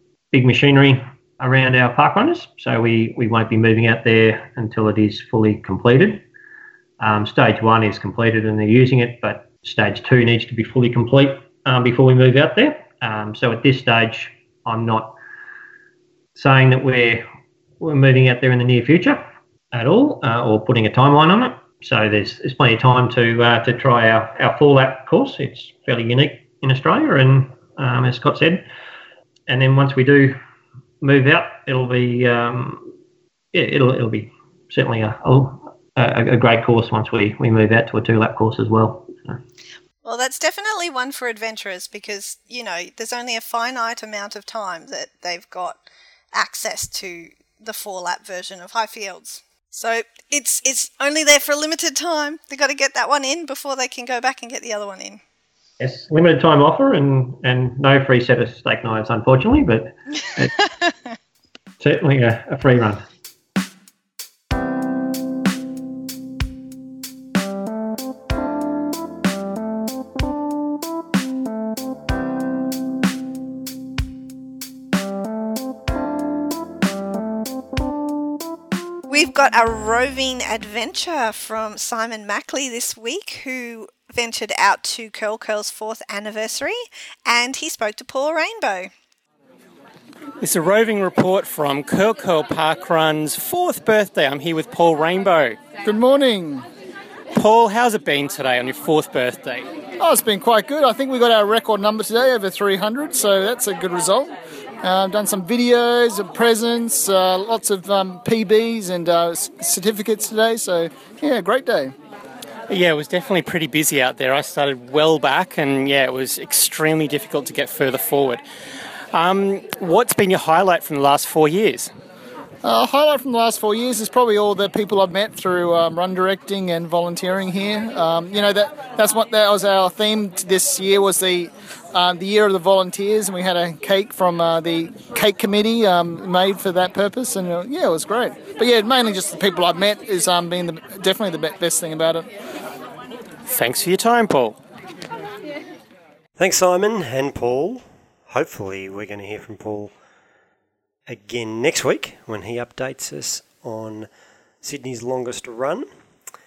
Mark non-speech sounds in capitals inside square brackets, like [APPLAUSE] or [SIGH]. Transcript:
big machinery around our park runners, so we, we won't be moving out there until it is fully completed. Um, stage one is completed and they're using it, but stage two needs to be fully complete um, before we move out there. Um, so at this stage, I'm not saying that we're we're moving out there in the near future at all, uh, or putting a timeline on it. So there's there's plenty of time to uh, to try our our full lap course. It's fairly unique in Australia, and um, as Scott said, and then once we do move out, it'll be um, yeah, it'll it'll be certainly a, a, a great course once we, we move out to a two lap course as well. Well, that's definitely one for adventurers because, you know, there's only a finite amount of time that they've got access to the four lap version of Highfields. So it's it's only there for a limited time. They've got to get that one in before they can go back and get the other one in. Yes, limited time offer and, and no free set of steak knives, unfortunately, but [LAUGHS] certainly a, a free run. We've got a roving adventure from Simon Mackley this week, who ventured out to Curl Curl's fourth anniversary, and he spoke to Paul Rainbow. It's a roving report from Curl Curl Park Run's fourth birthday. I'm here with Paul Rainbow. Good morning. Paul, how's it been today on your fourth birthday? Oh, it's been quite good. I think we got our record number today, over 300, so that's a good result. Uh, done some videos, and presents, uh, lots of um, PBs and uh, certificates today, so yeah, great day. Yeah, it was definitely pretty busy out there. I started well back, and yeah, it was extremely difficult to get further forward. Um, what's been your highlight from the last four years? Uh, highlight from the last four years is probably all the people I've met through um, run directing and volunteering here. Um, you know that that's what that was our theme this year was the um, the year of the volunteers, and we had a cake from uh, the cake committee um, made for that purpose, and uh, yeah, it was great. But yeah, mainly just the people I've met is um, being the, definitely the best thing about it. Thanks for your time, Paul. Thanks, Simon and Paul. Hopefully, we're going to hear from Paul again next week when he updates us on Sydney's longest run.